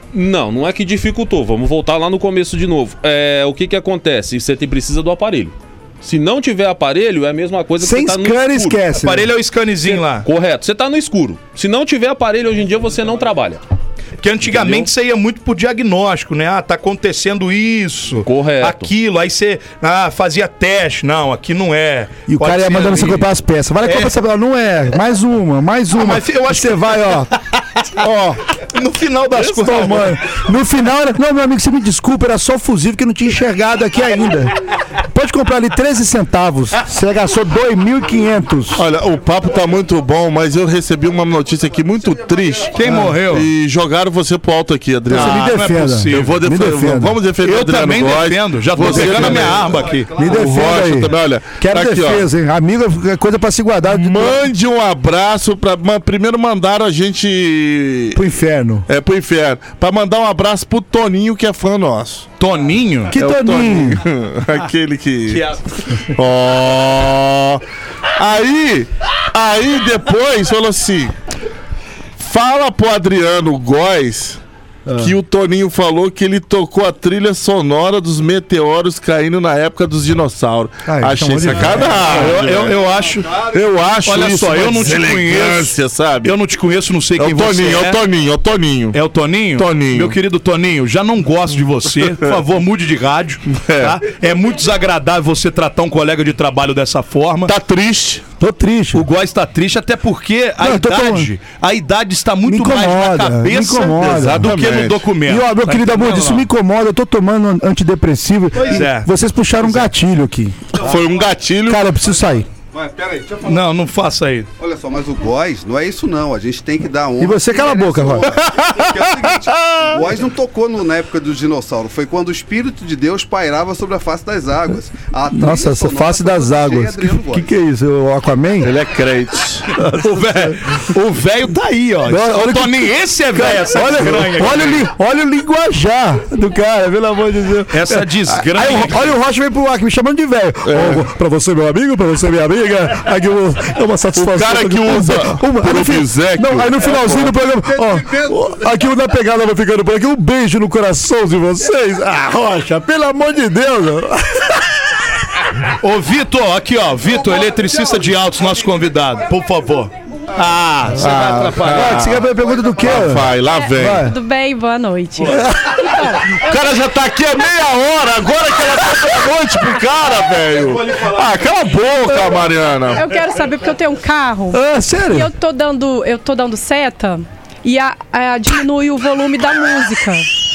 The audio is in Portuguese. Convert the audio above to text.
Não, não é que dificultou. Vamos voltar lá no começo de novo. É, o que que acontece? Você tem- precisa do aparelho. Se não tiver aparelho, é a mesma coisa que Sem você tá no scan, escuro. esquece. O aparelho é o scanezinho lá. Correto. Você tá no escuro. Se não tiver aparelho hoje em dia, você não trabalha. porque antigamente você ia muito por diagnóstico, né? Ah, tá acontecendo isso. Correto. Aquilo. Aí você ah, fazia teste. Não, aqui não é. E o Pode cara ia ser mandando ali. você comprar as peças. Vai lá É. comprar essa peça. Não é. Mais uma, mais uma. Ah, mas eu acho você que- Tá vai, ó. ó. No final das contas. Tomando. No final, era. Não, meu amigo, você me desculpa, era só o fusível que eu não tinha enxergado aqui ainda. Pode comprar ali 13 centavos. Você gastou 2.500. Olha, o papo tá muito bom, mas eu recebi uma notícia aqui muito triste. Ah. Quem morreu? E jogaram você pro alto aqui, Adriano. Você me não é defenda. possível. eu vou me defender. defenda. Vamos defender Eu o Adriano também Góes. defendo. Já tô Você pegando a minha também. arma aqui. Me O defenda Rocha aí. também, olha. Quero tá aqui, ó. defesa, hein? Amigo é coisa pra se guardar de, Mande um abraço pra. ma- Primeiro mandaram a gente. pro inferno. É pro inferno. Pra mandar um abraço pro Toninho, que é fã nosso. Toninho? Que É o Toninho. Aquele que. Ó. Aí, aí depois falou assim: fala pro Adriano Góes que o Toninho falou que ele tocou a trilha sonora dos meteoros caindo na época dos dinossauros. Ah, ele Achei chamou de- sacanagem. Eu, eu, eu acho. Eu acho Olha isso só, eu uma não te deselegância, sabe? Eu não te conheço, não sei é quem o você Toninho, é é. o Toninho, é o Toninho. É o Toninho? Toninho. Meu querido Toninho, já não gosto de você. Por favor, mude de rádio. É. tá? É muito desagradável você tratar um colega de trabalho dessa forma. Tá triste. Tô triste. O Góis está triste, até porque a Não, eu tô idade. A idade está Me muito mais incomoda, na me cabeça incomoda. do que no Exatamente. E documento. ó, meu Tá querido amor, entendendo, isso não? me incomoda. Eu tô tomando an- antidepressivo. Pois E é. Vocês puxaram um gatilho aqui. Foi um gatilho. Cara, eu preciso sair. Vai, peraí, deixa eu falar. Não, não faça aí. Olha só, mas o Góis não é isso não. A gente tem que dar um. E você cala a boca, Roy. Porque é o seguinte, o Góis não tocou no- na época dos dinossauros. Foi quando o Espírito de Deus pairava sobre a face das águas. A trilha Nossa, essa sonora face foi das cheia, águas. Que, Adriano Góes. que que é isso? O Aquaman? Ele é crente. O velho o velho tá aí, ó. Olha- olha Ô, que- Toninho, esse é velho, essa Olha, desgranha. aqui. olha, o li- olha o linguajar do cara, pelo amor de Deus. Essa desgranha. Aí, o Ro- olha o Rocha vem pro ar, me chamando de É. velho. Ó, vo- pra você, meu amigo, pra você, minha amiga. Aqui eu- é uma satisfação. O cara que usa Uma- aí no fi- obséquio. É, Não, aí no finalzinho do programa. Ó, ó, aqui o da pegada vai ficando por aqui. Um beijo no coração de vocês. Ah, Rocha, pelo amor de Deus. Ah, Ô, Vitor, aqui, ó. Vitor, eletricista de altos, nosso convidado. Por favor. Ah, você vai atrapalhar. Ah, você quer fazer pergunta do quê? ah, É, Vai, lá vem. Vai. Tudo bem? Boa noite. O cara já tá aqui há meia hora, agora que ela tá boa noite pro cara, velho. Ah, cala a boca, Mariana. Eu quero saber porque eu tenho um carro Ah, e sério? eu tô dando, eu tô dando seta e a, a- diminui o volume da música.